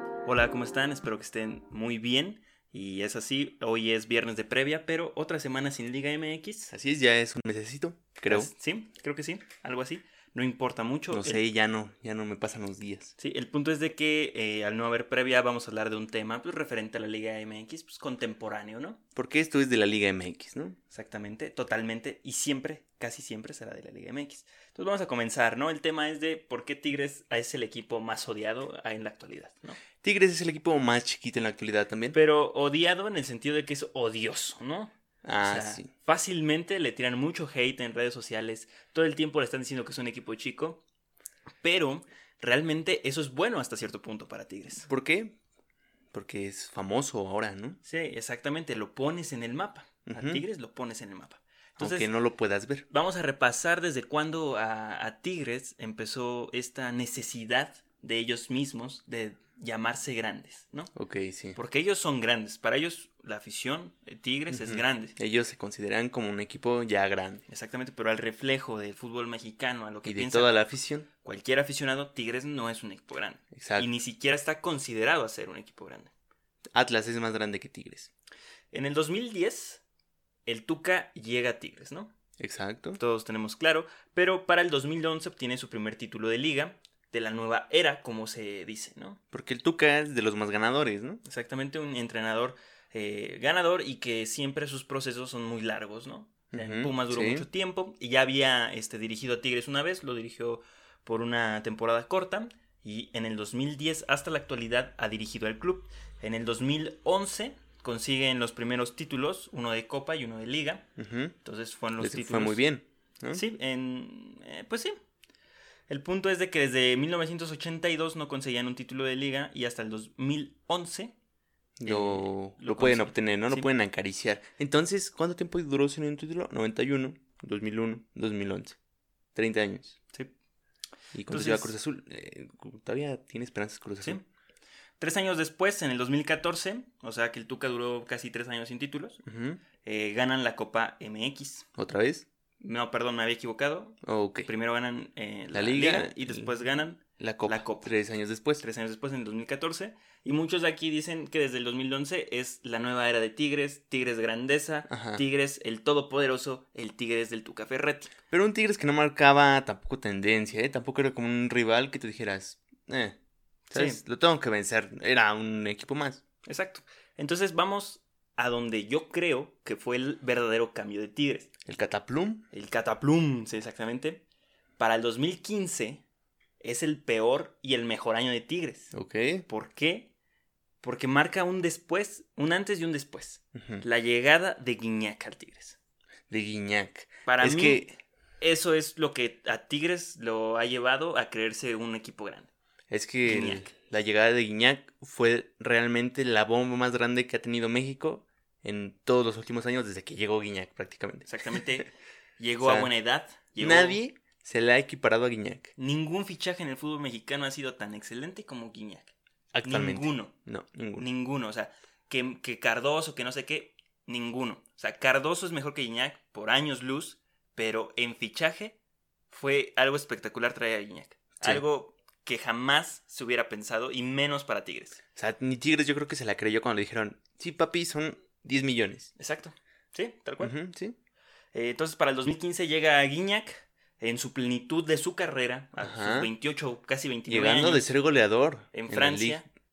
Hola, ¿cómo están? Espero que estén muy bien. Y es así, hoy es viernes de previa, pero otra semana sin Liga MX. Así es, ya es un necesito, creo. Pues, Sí, creo que sí, algo así. No importa mucho. No El- sé, ya no, ya no me pasan los días. sí, el punto es de que eh, al no haber previa vamos a hablar de un tema pues, referente a la Liga MX, pues contemporáneo, ¿no? Porque esto es de la Liga MX, ¿no? Exactamente, totalmente y siempre, casi siempre será de la Liga MX. Entonces vamos a comenzar, ¿no? El tema es de por qué Tigres es el equipo más odiado en la actualidad, ¿no? Tigres es el equipo más chiquito en la actualidad también. Pero odiado en el sentido de que es odioso, ¿no? ah, O sea, sí. Fácilmente le tiran mucho hate en redes sociales. Todo el tiempo le están diciendo que es un equipo chico. Pero realmente eso es bueno hasta cierto punto para Tigres. ¿Por qué? Porque es famoso ahora, ¿no? Sí, exactamente. Lo pones en el mapa. Ujú. A Tigres lo pones en el mapa. Entonces, Aunque no lo puedas ver. vamos a repasar desde cuándo a, a Tigres empezó esta necesidad de ellos mismos de llamarse grandes, ¿no? Ok, sí. Porque ellos son grandes. Para ellos, la afición de Tigres es Ujú. grande. Ellos se consideran como un equipo ya grande. Exactamente, pero al reflejo del fútbol mexicano, a lo que Y de piensa toda la afición. cualquier aficionado, Tigres no es un equipo grande. Exacto. Y ni siquiera está considerado a ser un equipo grande. Atlas es más grande que Tigres. En el 2010, el Tuca llega a Tigres, ¿no? Exacto. Todos tenemos claro, pero para el 2011 obtiene su primer título de liga, de la nueva era, como se dice, ¿no? Porque el Tuca es de los más ganadores, ¿no? Exactamente, un entrenador eh, ganador y que siempre sus procesos son muy largos, ¿no? En Ujú, Pumas duró sí. mucho tiempo y ya había este, dirigido a Tigres una vez, lo dirigió por una temporada corta y en el 2010 hasta la actualidad ha dirigido al club. En el 2011 consiguen los primeros títulos, uno de Copa y uno de Liga, Ujú. entonces fueron los Les títulos. fue muy bien. ¿no? Sí, en, eh, pues sí. El punto es de que desde 1982 no conseguían un título de liga y hasta el 2011 Lo, Eh, lo lo pueden consiguen. obtener, ¿no? Lo Sí. pueden acariciar. Entonces, ¿cuánto tiempo duró sin un título? 91, 2001, 2011. 30 años. Sí. ¿Y cuánto lleva Entonces- Cruz Azul? Eh, ¿Todavía tiene esperanzas Cruz Sí. Azul? Tres años después, en el 2014, o sea que el Tuca duró casi tres años sin títulos, Ujú. eh, ganan la Copa MX. ¿Otra vez? No, perdón, me había equivocado. Ok. Primero ganan eh, La la, Liga liga, y después ganan La Copa. La Copa. Tres años después. tres años después, en el 2014. Y muchos de aquí dicen que desde el 2011 es la nueva era de Tigres, Tigres Grandeza, Ajá. Tigres el Todopoderoso, el Tigres del Tuca Ferretti. Pero un Tigres que no marcaba tampoco tendencia, ¿eh? Tampoco era como un rival que tú dijeras, eh, ¿sabes? Sí. Lo tengo que vencer. Era un equipo más. Exacto. Entonces vamos a donde yo creo que fue el verdadero cambio de Tigres. El Cataplum. El Cataplum, sí, exactamente. Para el 2015 es el peor y el mejor año de Tigres. Ok. ¿Por qué? Porque marca un después, un antes y un después. Ujú. La llegada de Guiñac al Tigres. De Guiñac. Para es mí, que eso es lo que a Tigres lo ha llevado a creerse un equipo grande. es que el- Guiñac. la llegada de Guiñac fue realmente la bomba más grande que ha tenido México en todos los últimos años desde que llegó Guiñac prácticamente. Exactamente. Llegó O sea, a buena edad. llegó- Nadie se le ha equiparado a Guiñac Ningún fichaje en el fútbol mexicano ha sido tan excelente como Guiñac. actualmente. Ninguno. No, ninguno. Ninguno, o sea, que, que Cardoso, que no sé qué, ninguno. O sea, Cardoso es mejor que Guiñac por años luz, pero en fichaje fue algo espectacular traer a Guiñac. Sí. Algo que jamás se hubiera pensado y menos para Tigres. O sea, ni Tigres yo creo que se la creyó cuando le dijeron, sí papi, son 10 millones. Exacto. Sí, tal cual. Ujú, sí. Eh, entonces, para el 2015 llega Guiñac en su plenitud de su carrera, a Ajá. sus 28, casi 29 Llegando de años, ser goleador. en la Francia.